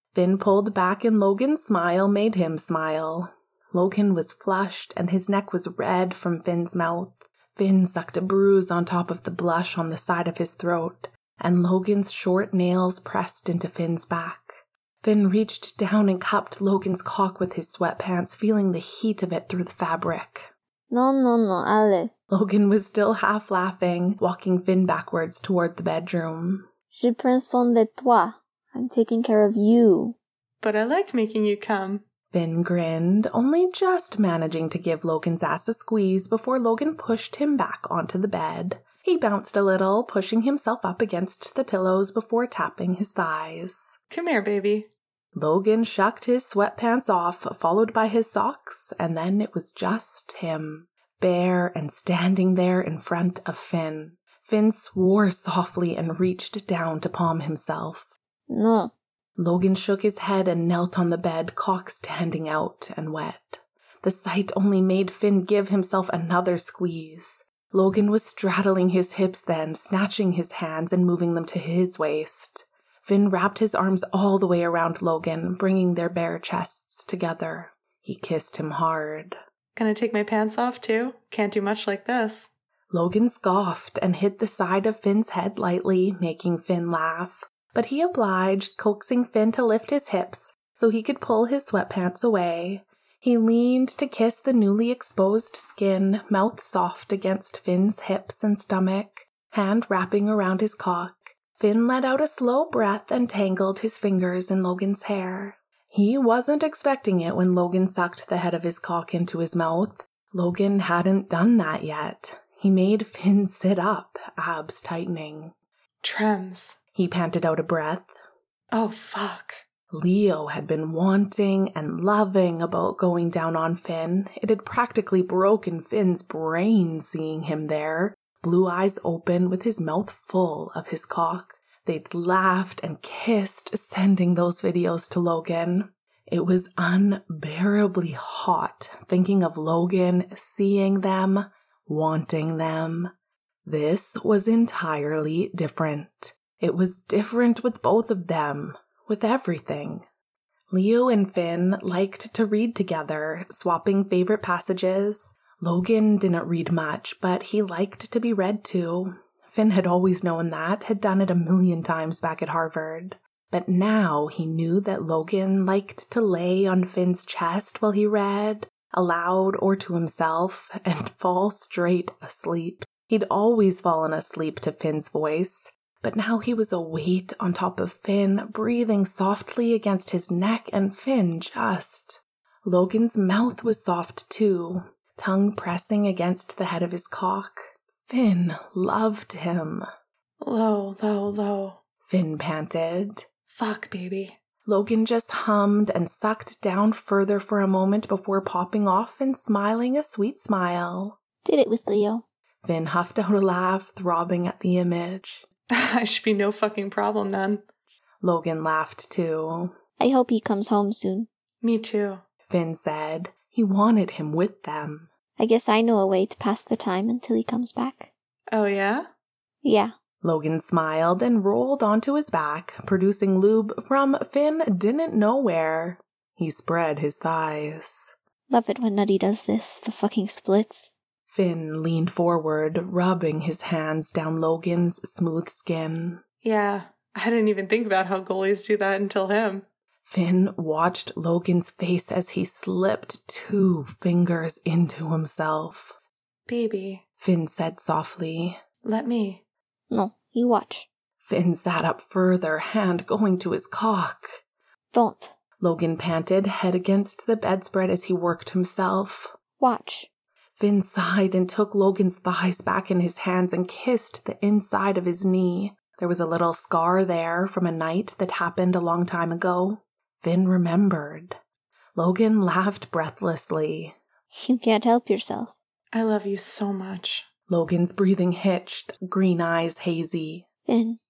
Finn pulled back, and Logan's smile made him smile. Logan was flushed, and his neck was red from Finn's mouth. Finn sucked a bruise on top of the blush on the side of his throat, and Logan's short nails pressed into Finn's back. Finn reached down and cupped Logan's cock with his sweatpants, feeling the heat of it through the fabric. No, no, no, Alice. Logan was still half laughing, walking Finn backwards toward the bedroom. Je prends soin de toi. I'm taking care of you. But I like making you come. Finn grinned, only just managing to give Logan's ass a squeeze before Logan pushed him back onto the bed. He bounced a little, pushing himself up against the pillows before tapping his thighs. Come here, baby. Logan shucked his sweatpants off, followed by his socks, and then it was just him, bare and standing there in front of Finn. Finn swore softly and reached down to palm himself. No. Logan shook his head and knelt on the bed, cock standing out and wet. The sight only made Finn give himself another squeeze. Logan was straddling his hips then, snatching his hands and moving them to his waist. Finn wrapped his arms all the way around Logan, bringing their bare chests together. He kissed him hard. Can I take my pants off too? Can't do much like this. Logan scoffed and hit the side of Finn's head lightly, making Finn laugh but he obliged, coaxing Finn to lift his hips so he could pull his sweatpants away. He leaned to kiss the newly exposed skin, mouth soft against Finn's hips and stomach, hand wrapping around his cock. Finn let out a slow breath and tangled his fingers in Logan's hair. He wasn't expecting it when Logan sucked the head of his cock into his mouth. Logan hadn't done that yet. He made Finn sit up, abs tightening. Trems. He panted out a breath. Oh, fuck. Leo had been wanting and loving about going down on Finn. It had practically broken Finn's brain seeing him there, blue eyes open with his mouth full of his cock. They'd laughed and kissed, sending those videos to Logan. It was unbearably hot thinking of Logan seeing them, wanting them. This was entirely different. It was different with both of them, with everything. Leo and Finn liked to read together, swapping favorite passages. Logan didn't read much, but he liked to be read to. Finn had always known that, had done it a million times back at Harvard. But now he knew that Logan liked to lay on Finn's chest while he read, aloud or to himself, and fall straight asleep. He'd always fallen asleep to Finn's voice, but now he was a weight on top of Finn, breathing softly against his neck, and Finn just. Logan's mouth was soft too, tongue pressing against the head of his cock. Finn loved him. Low, low, low. Finn panted. Fuck, baby. Logan just hummed and sucked down further for a moment before popping off and smiling a sweet smile. Did it with Leo. Finn huffed out a laugh, throbbing at the image. I should be no fucking problem then. Logan laughed too. I hope he comes home soon. Me too. Finn said he wanted him with them. I guess I know a way to pass the time until he comes back. Oh, yeah? Yeah, Logan smiled and rolled onto his back, producing lube from Finn didn't know where. He spread his thighs. love it when Nutty does this, the fucking splits. Finn leaned forward, rubbing his hands down Logan's smooth skin. Yeah. I didn't even think about how goalies do that until him. Finn watched Logan's face as he slipped two fingers into himself. Baby, Finn said softly. let me. No, you watch. Finn sat up further, hand going to his cock. Don't. Logan panted, head against the bedspread as he worked himself. Watch. Finn sighed and took Logan's thighs back in his hands and kissed the inside of his knee. There was a little scar there from a night that happened a long time ago. Finn remembered. Logan laughed breathlessly. You can't help yourself. I love you so much. Logan's breathing hitched, green eyes hazy. Finn,